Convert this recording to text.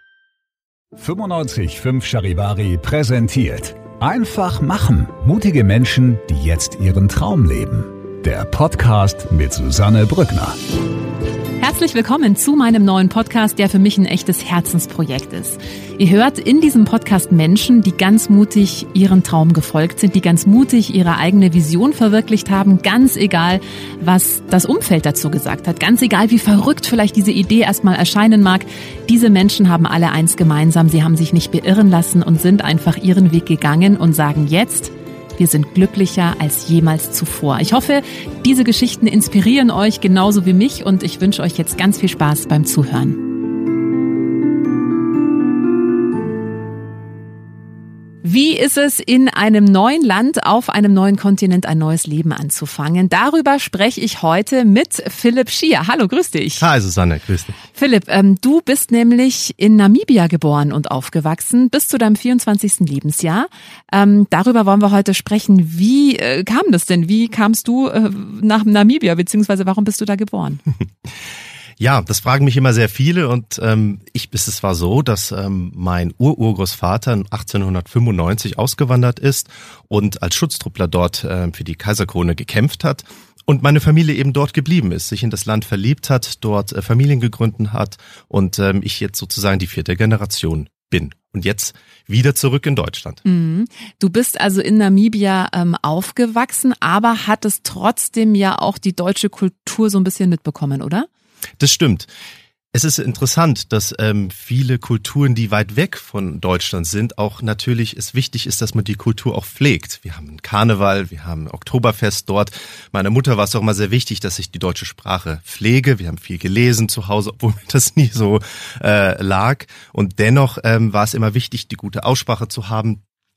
95.5 Charivari präsentiert. Einfach machen. Mutige Menschen, die jetzt ihren Traum leben. Der Podcast mit Susanne Brückner. Herzlich willkommen zu meinem neuen Podcast, der für mich ein echtes Herzensprojekt ist. Ihr hört in diesem Podcast Menschen, die ganz mutig ihren Traum gefolgt sind, die ganz mutig ihre eigene Vision verwirklicht haben, ganz egal, was das Umfeld dazu gesagt hat, ganz egal, wie verrückt vielleicht diese Idee erstmal erscheinen mag. Diese Menschen haben alle eins gemeinsam, sie haben sich nicht beirren lassen und sind einfach ihren Weg gegangen und sagen jetzt, wir sind glücklicher als jemals zuvor. Ich hoffe, diese Geschichten inspirieren euch genauso wie mich und ich wünsche euch jetzt ganz viel Spaß beim Zuhören. Wie ist es, in einem neuen Land, auf einem neuen Kontinent ein neues Leben anzufangen? Darüber spreche ich heute mit Philipp Schier. Hallo, grüß dich. Hi, Susanne, grüß dich. Philipp, ähm, du bist nämlich in Namibia geboren und aufgewachsen bis zu deinem 24. Lebensjahr. Ähm, darüber wollen wir heute sprechen. Wie äh, kam das denn? Wie kamst du äh, nach Namibia, beziehungsweise warum bist du da geboren? Ja, das fragen mich immer sehr viele und ähm, ich bis es war so, dass ähm, mein Ururgroßvater 1895 ausgewandert ist und als Schutztruppler dort äh, für die Kaiserkrone gekämpft hat und meine Familie eben dort geblieben ist, sich in das Land verliebt hat, dort äh, Familien gegründet hat und ähm, ich jetzt sozusagen die vierte Generation bin und jetzt wieder zurück in Deutschland. Mhm. Du bist also in Namibia ähm, aufgewachsen, aber hattest trotzdem ja auch die deutsche Kultur so ein bisschen mitbekommen, oder? Das stimmt. Es ist interessant, dass ähm, viele Kulturen, die weit weg von Deutschland sind, auch natürlich es wichtig ist, dass man die Kultur auch pflegt. Wir haben Karneval, wir haben Oktoberfest dort. Meiner Mutter war es auch immer sehr wichtig, dass ich die deutsche Sprache pflege. Wir haben viel gelesen zu Hause, obwohl mir das nie so äh, lag. Und dennoch ähm, war es immer wichtig, die gute Aussprache zu haben